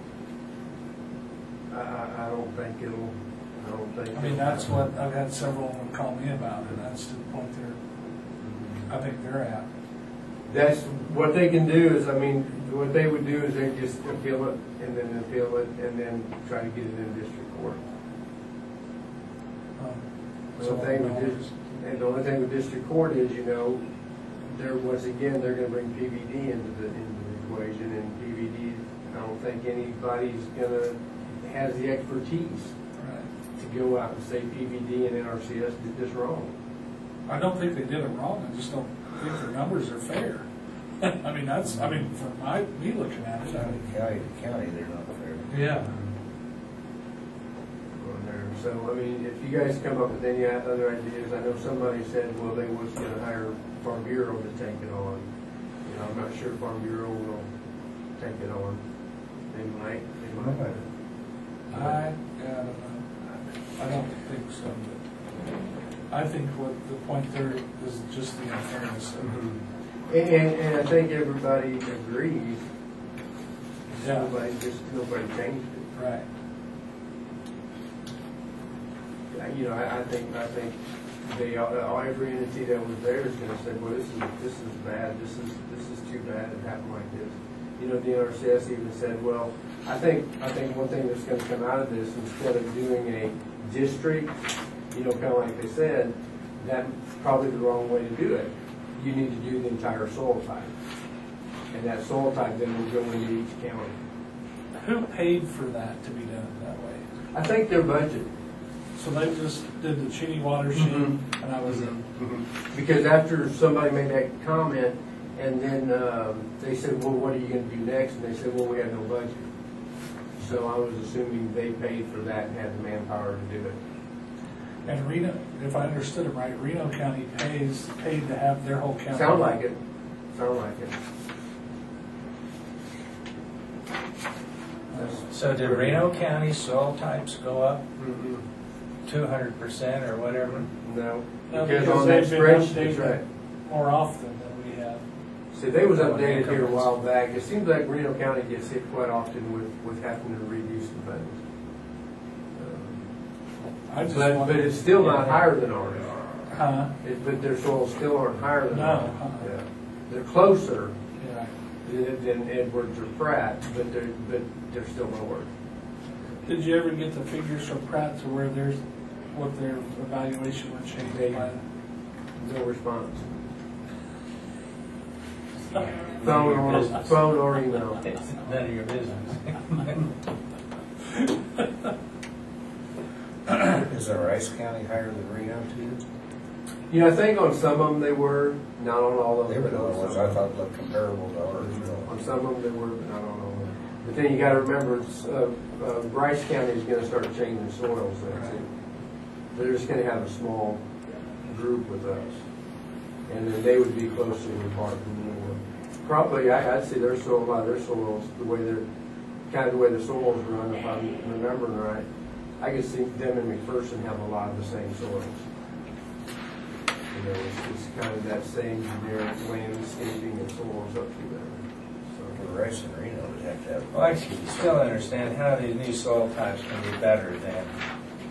I, I, I don't think it'll, I don't think. I mean, that's what, I've had several of them call me about, and that's to the point they're, I think they're at. That's, what they can do is, I mean, what they would do is they just appeal it, and then appeal it, and then try to get it in district court. Um, The only thing with dis- and the only thing with district court is, you know, there, once again, they're gonna bring PVD into the, into the equation, and PVD, I don't think anybody's gonna, has the expertise Right. to go out and say PVD and NRCS did this wrong. I don't think they did it wrong, I just don't think their numbers are fair. I mean, that's, I mean, from my, me looking at it, I County, mean, county to county, they're not fair. yeah. So, I mean, if you guys come up with any other ideas, I know somebody said, well, they was gonna hire Farm Bureau to take it on. You know, I'm not sure Farm Bureau will take it on. They might, they might. I, I don't know. I don't think so, but I think what the point there is just the unfairness of it. Mm-hmm. And, and, and I think everybody agrees. Yeah. Nobody, just, nobody changed it. Right. I- You know, I, I think, I think they, all, every entity that was there is gonna say, well, this is, this is bad, this is, this is too bad, it happened like this. You know, the NRCS even said, well, I think, I think one thing that's gonna come out of this, instead of doing a district, you know, kinda like they said, that's probably the wrong way to do it. You need to do the entire soil type. And that soil type then will go into each county. Who paid for that to be done that way? I think their budget, So they just did the Cheney watershed, Mhm. and I was in. Because after somebody made that comment, and then um, they said, well, what are you gonna do next? And they said, well, we have no budget. So I was assuming they paid for that and had the manpower to do it. And Reno, if I understood it right, Reno County pays, paid to have their whole county. Sound like it, sound like it. So did Reno County soil types go up Mm-mm. Two hundred percent or whatever? No, No, because because on that they've been spreadsheet, that's updated. right. More often than we have. See, they was updated here a while back. It seems like Reno County gets hit quite often with, with having to reduce the funds. Um, I just But, but it's still not higher than ours. Huh? It- But their soils still aren't higher than No. ours. Uh-uh. Yeah. They're closer Yeah. than Edwards or Pratt, but they're, but they're still lower. Did you ever get the figures from Pratt to where there's, what their evaluation would change They- by? No response. Phone or, phone or email. It's none of your business. Is our Rice County higher than Reno too? You know, I think on some of them they were, not on all of They them. were but the on ones some. I thought looked comparable to ours. On some of them they were, but not on all of them. But then you gotta remember, it's, uh, uh, Rice County is gonna start changing soils then too. They're just gonna have a small group with us. And then they would be closer to Barton more. Probably, I, I'd say their soil, a lot their soils, the way they're, kind of the way the soils run, if I'm remembering right, I could see them and McPherson have a lot of the same soils. You know, it's, it's kind of that same generic landscaping and soils up through there. Rice and Reno, would have to have. Well, I still understand how these new soil types can be better than